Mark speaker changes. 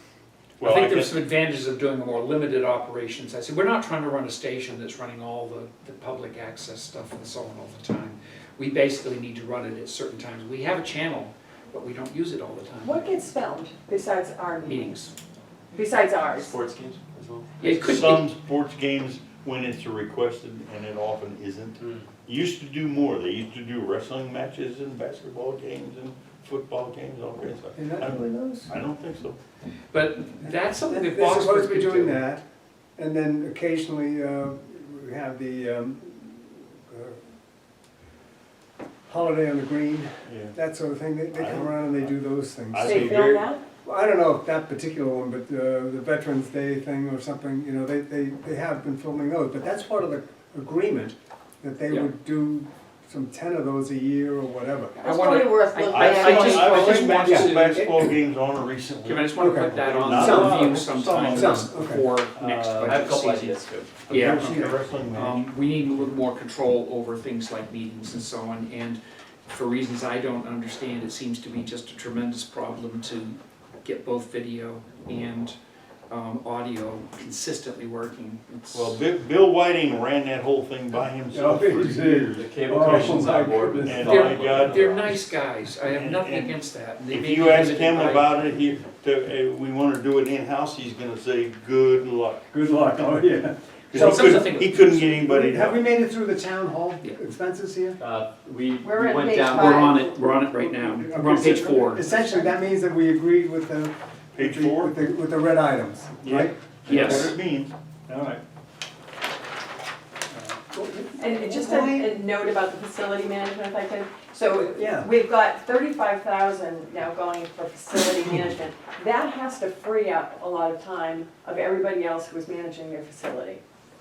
Speaker 1: Well, I
Speaker 2: think there's
Speaker 1: guess,
Speaker 2: some advantages of doing a more limited operations. I said, we're not trying to run a station that's running all the, the public access stuff and so on all the time. We basically need to run it at certain times. We have a channel, but we don't use it all the time.
Speaker 3: What gets filmed besides our meetings,
Speaker 2: Meetings.
Speaker 3: besides ours?
Speaker 4: Sports games as well?
Speaker 2: It could,
Speaker 1: some sports games, when it's requested, and it often isn't, used to do more. They used to do wrestling matches and basketball games and football games, all kinds of
Speaker 5: Is
Speaker 1: stuff.
Speaker 5: that
Speaker 1: I-
Speaker 5: really those?
Speaker 1: I don't think so.
Speaker 2: but that's something that
Speaker 5: They're
Speaker 2: Boxford
Speaker 5: supposed to
Speaker 2: could
Speaker 5: be doing
Speaker 2: do.
Speaker 5: that, and then occasionally, uh, we have the, um, uh, holiday on the green,
Speaker 1: Yeah.
Speaker 5: that sort of thing, they, they
Speaker 1: I
Speaker 5: come
Speaker 1: don't-
Speaker 5: around and they do those things.
Speaker 1: I-
Speaker 3: They
Speaker 1: think
Speaker 3: film
Speaker 1: very-
Speaker 3: that?
Speaker 5: Well, I don't know if that particular one, but, uh, the Veterans Day thing or something, you know, they, they, they have been filming those, but that's part of the agreement, that they
Speaker 2: Yeah.
Speaker 5: would do some ten of those a year or whatever.
Speaker 2: I
Speaker 3: That's
Speaker 2: wanna-
Speaker 3: probably worth
Speaker 2: I-
Speaker 3: looking
Speaker 1: I,
Speaker 2: I
Speaker 3: at.
Speaker 2: just-
Speaker 1: I, I
Speaker 2: I
Speaker 1: was
Speaker 2: just want
Speaker 1: watching
Speaker 2: to-
Speaker 1: basketball games on recently.
Speaker 2: Kevin, I just want to
Speaker 5: Okay.
Speaker 2: put that
Speaker 1: Not a
Speaker 2: on
Speaker 1: lot.
Speaker 2: review sometime
Speaker 5: Some,
Speaker 2: just
Speaker 5: okay.
Speaker 2: before next
Speaker 1: Uh,
Speaker 4: I have a
Speaker 2: budget
Speaker 4: couple
Speaker 2: season.
Speaker 4: ideas too.
Speaker 1: I've never
Speaker 2: Yeah.
Speaker 1: seen a wrestling match.
Speaker 2: Um, we need a little more control over things like meetings and so on, and for reasons I don't understand, it seems to be just a tremendous problem to get both video and, um, audio consistently working. It's-
Speaker 1: Well, Bill, Bill Whiting ran that whole thing by himself for
Speaker 5: Yeah, he did.
Speaker 1: years.
Speaker 4: The cable
Speaker 5: Oh,
Speaker 4: commission's
Speaker 5: my
Speaker 4: on board with
Speaker 1: goodness.
Speaker 4: it.
Speaker 1: They're- My God.
Speaker 2: They're nice guys, I have
Speaker 1: And-
Speaker 2: nothing
Speaker 1: and
Speaker 2: against that. and they
Speaker 1: If
Speaker 2: may
Speaker 1: you
Speaker 2: be
Speaker 1: ask
Speaker 2: limited
Speaker 1: him
Speaker 2: by-
Speaker 1: about it, he, to, uh, we wanna do it in-house, he's gonna say, good luck.
Speaker 5: Good luck, oh, yeah.
Speaker 1: 'Cause
Speaker 2: So
Speaker 1: he
Speaker 2: sometimes I
Speaker 1: couldn't-
Speaker 2: think-
Speaker 1: He couldn't get anybody to
Speaker 5: Have we made it through the town hall
Speaker 2: Yeah.
Speaker 5: expenses here?
Speaker 4: Uh, we, we
Speaker 3: We're at
Speaker 4: went
Speaker 3: page
Speaker 4: down.
Speaker 2: We're on it, we're on it right now, we're on page four.
Speaker 5: Essentially, that means that we agreed with the.
Speaker 1: Page
Speaker 5: with the-
Speaker 1: four?
Speaker 5: With the, with the red items,
Speaker 1: Yeah.
Speaker 5: right?
Speaker 1: That's
Speaker 2: Yes,
Speaker 1: what it means.
Speaker 5: All right.
Speaker 3: And it- just a, a note about the facility management, if I could. So
Speaker 5: Yeah.
Speaker 3: we've got thirty-five thousand now going for facility management. That has to free up a lot of time of everybody else who's managing their facility.